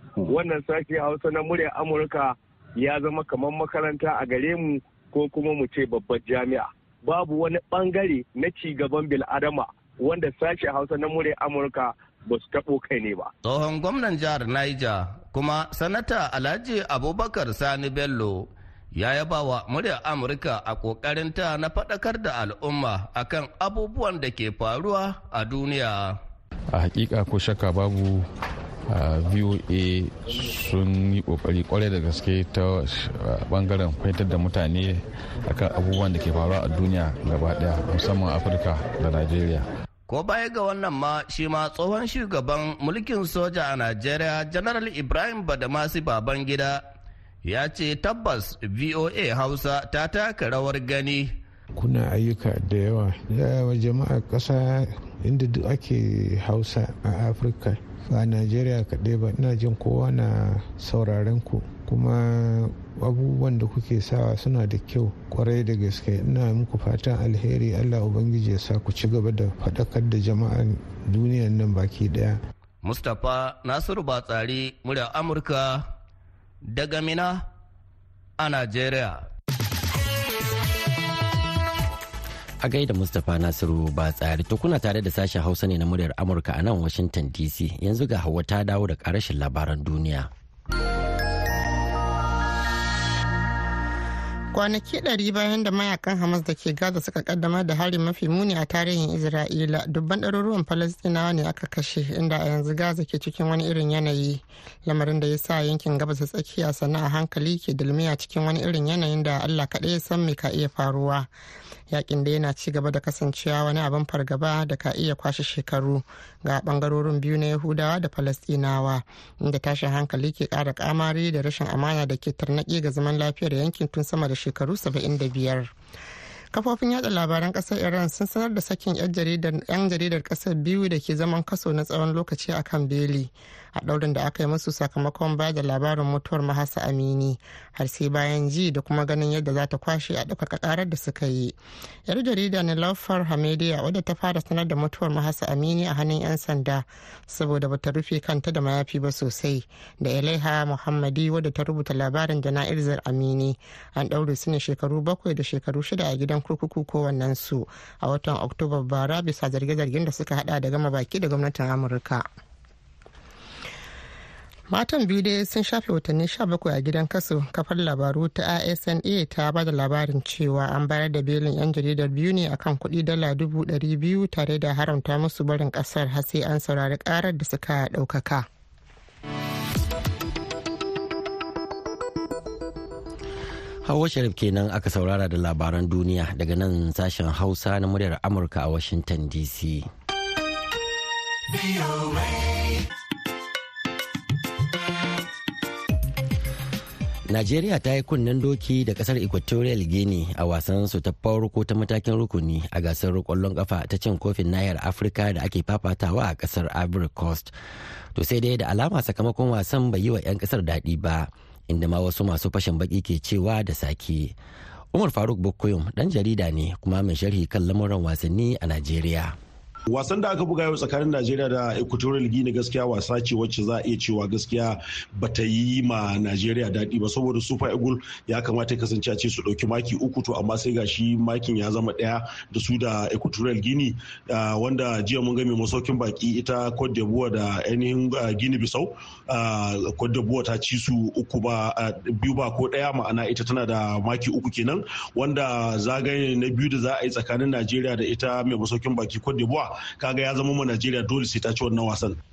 Wannan sashen hausa na muryar amurka ya zama kamar makaranta a gare mu ko kuma mu ce babbar jami'a babu wani ɓangare na ci gaban bil'adama wanda sashe hausa na murya amurka ba su taɓo kai ne ba. tsohon gwamnan jihar niger kuma sanata alhaji abubakar sani bello ya yaba wa muryar amurka a ta na faɗakar da al'umma akan abubuwan da ke faruwa a duniya a hakika ko shakka babu voa sun yi ƙoƙari ƙwarai da gaske ta ɓangaren fahimtar da mutane akan abubuwan da ke faruwa a duniya gaba ɗaya musamman afirka da nigeria ko baya ga wannan ma shi ma tsohon shugaban mulkin soja a najeriya general ibrahim badamasi babangida ya ce tabbas voa hausa ta taka rawar gani. Kuna ayyuka da yawa yawa jama'a ƙasa inda duk ake hausa a afirka. Ba najeriya kaɗai ba ina jin kowa na sauraren ku kuma abubuwan da kuke sawa suna da kyau ƙwarai da gaske ina muku fatan alheri allah ubangiji ya sa ku ci gaba da faɗakar da jama'an duniyan nan baki ɗaya mustapha nasiru batsari murya amurka daga mina a Najeriya. A gaida Mustapha Nasiru ba tsari to kuna tare da sashen Hausa ne na muryar Amurka a nan Washington DC yanzu ga Hauwa ta dawo da karashin labaran duniya. kwanaki ɗari bayan da mayaƙan hamas da ke gaza suka kaddamar da hari mafi muni a tarihin isra'ila dubban ɗaruruwan falastinawa ne aka kashe inda a yanzu gaza ke cikin wani irin yanayi. Lamarin da ya sa yankin gabas tsakiya sannan a hankali ke dulmiya cikin wani irin yanayin da allah kaɗai ya san me ka iya faruwa. Yaƙin da yana ci gaba da kasancewa wani abin fargaba da ka iya kwashe shekaru ga ɓangarorin biyu na yahudawa da falastinawa inda tashin hankali ke kara kamari da rashin amana da ke tarnaƙi ga zaman lafiyar yankin tun sama da shekaru 75 kafofin yada labaran ƙasar iran sun sanar da sakin 'yan jaridar ƙasar biyu da ke zaman kaso na tsawon lokaci a kan beli. A ɗaurin da aka yi musu sakamakon ba da labarin mutuwar mahasa amini har sai bayan ji da kuma ganin yadda za ta kwashe a ɗaukaka karar da suka yi. Yar jarida na laufar hamediya wadda ta fara sanar da mutuwar mahasa amini a hannun 'yan sanda saboda bata rufe kanta da mayafi ba sosai. Da ilaiha muhammadi wadda ta rubuta labarin jana'izar amini an ɗaure su ne shekaru bakwai da shekaru shida a gidan kurkuku kowannen su a watan oktoba bara bisa zarge-zargen da suka hada da gama baki da gwamnatin amurka. Matan biyu dai sun shafe watanni 17 a gidan kaso kafar labaru ta asna ta ba da labarin cewa an bayar da belin 'yan jaridar biyu ne akan kuɗi dala dubu ɗari biyu tare da haramta musu barin ƙasar har sai an saurari ƙarar da suka ɗaukaka. Hawa Sharif kenan aka saurara da labaran duniya daga nan sashen Hausa na muryar Amurka a Washington DC. Najeriya ta yi kunnen doki da ƙasar Equatorial Guinea a wasan su ta farko ta matakin rukuni a gasar ƙwallon kafa ta cin kofin nahiyar Afirka da ake fafatawa a ƙasar Ivory Coast. To sai dai da alama sakamakon wasan bai yi wa 'yan ƙasar daɗi ba. inda ma wasu masu fashin baki ke cewa da sake umar faruk bukoyum dan jarida ne kuma mai sharhi kan lamuran wasanni a najeriya wasan da aka buga yau tsakanin najeriya da equatorial guinea gaskiya wasa ce wacce za a iya cewa gaskiya ba ta yi ma najeriya daɗi ba saboda super eagle ya kamata ya kasance a ce su ɗauki maki uku to amma sai gashi makin ya zama ɗaya da su da equatorial guinea wanda jiya mun ga mai masaukin baki ita cote d'ivoire da ainihin guinea bissau cote d'ivoire ta ci su uku ba biyu ba ko ɗaya ma'ana ita tana da maki uku kenan wanda zagaye na biyu da za a yi tsakanin najeriya da ita mai masaukin baki cote d'ivoire kaga ya zama ma Najeriya dole sai ta ci wannan wasan.